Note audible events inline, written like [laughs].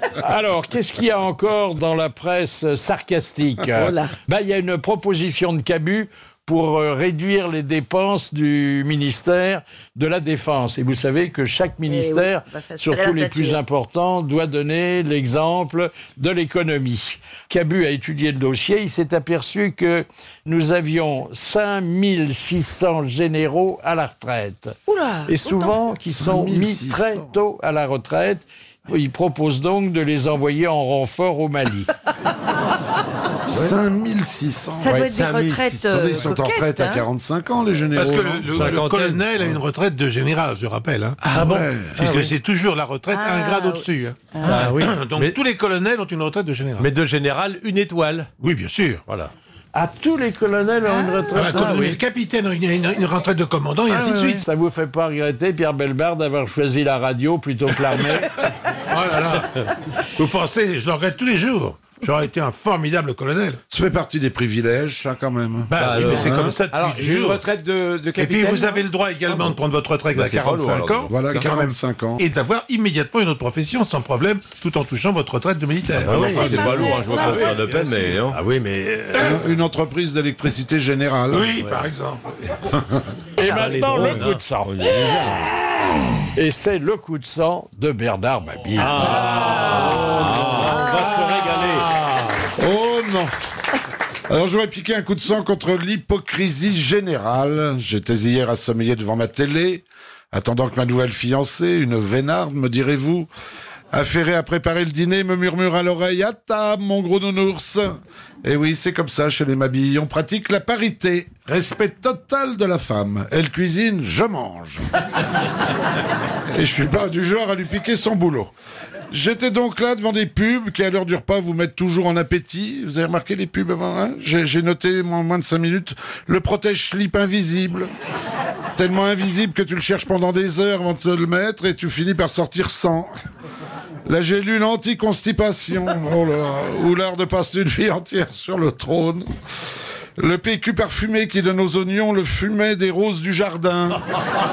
Alors, qu'est-ce qu'il y a encore dans la presse sarcastique Voilà. Bah, Il y a une proposition de Cabu pour euh, réduire les dépenses du ministère de la Défense. Et vous savez que chaque ministère, oui, bah, ça serait surtout la les plus satire. importants, doit donner l'exemple de l'économie. Cabu a étudié le dossier, il s'est aperçu que nous avions 5600 généraux à la retraite. Oula, Et souvent, qui sont mis 5600. très tôt à la retraite. Il propose donc de les envoyer en renfort [laughs] au Mali. 5600. Ça doit Ouais, être des 5 000, retraites. Attendez, euh, ils sont en coquettes, retraite à hein. 45 ans, les généraux. Parce que non le, le- Cinquantaine. le colonel a une retraite de général, je rappelle. Hein. Ah bon Puisque c'est toujours la retraite à un Ah, grade oui. au-dessus. hein. Ah oui. Donc mais, tous les colonels ont une retraite de général. Ah. mais de général, une étoile. Oui, bien sûr. Voilà. À tous les colonels ont une Ah, retraite. Ah, comme Le capitaine a une, une- une retraite de commandant et ainsi de suite. Ça vous fait pas regretter, Pierre Belbar, d'avoir choisi la radio plutôt [laughs] que l'armée Oh là là. Vous pensez, je le regrette tous les jours. J'aurais été un formidable colonel. Ça fait partie des privilèges, ça, quand même. Bah, oui, alors, mais c'est hein. comme ça depuis Alors, toujours. j'ai une retraite de, de Et capitaine. puis vous avez le droit également de prendre votre retraite Bah, à c'est pas lourd, 45 alors. ans. Voilà, C'est quand même- 45 ans. Et d'avoir immédiatement une autre profession sans problème, tout en touchant votre retraite de militaire. Ah oui, c'est pas pas lourd, hein, je vois vrai. qu'on faire de peine, mais non. Ah oui, mais. Une- Une entreprise d'électricité générale. Oui, par [laughs] exemple. Et Ah, les maintenant, le drones, coup hein. de Oh, sang. Et c'est le coup de sang de Bernard Mabille. Ah. Ah, on va se régaler. Ah, Oh non alors j'aurais piqué un coup de sang contre l'hypocrisie générale. J'étais hier assommé devant ma télé, attendant que ma nouvelle fiancée, une vénarde, me direz-vous, affairée à préparer le dîner, me murmure à l'oreille « À table, mon gros nounours !» Et oui, c'est comme ça chez les Mabilles, on pratique la parité, respect total de la femme. Elle cuisine, je mange. Et je suis pas du genre à lui piquer son boulot. J'étais donc là devant des pubs qui, à l'heure du repas, vous mettent toujours en appétit. Vous avez remarqué les pubs avant hein J'ai j'ai noté en moins de 5 minutes le protège-slip invisible. Tellement invisible que tu le cherches pendant des heures avant de te le mettre et tu finis par sortir sans. La gélule anti-constipation. Oh là là. Ou l'art de passer une vie entière sur le trône. Le PQ parfumé qui donne aux oignons le fumet des roses du jardin.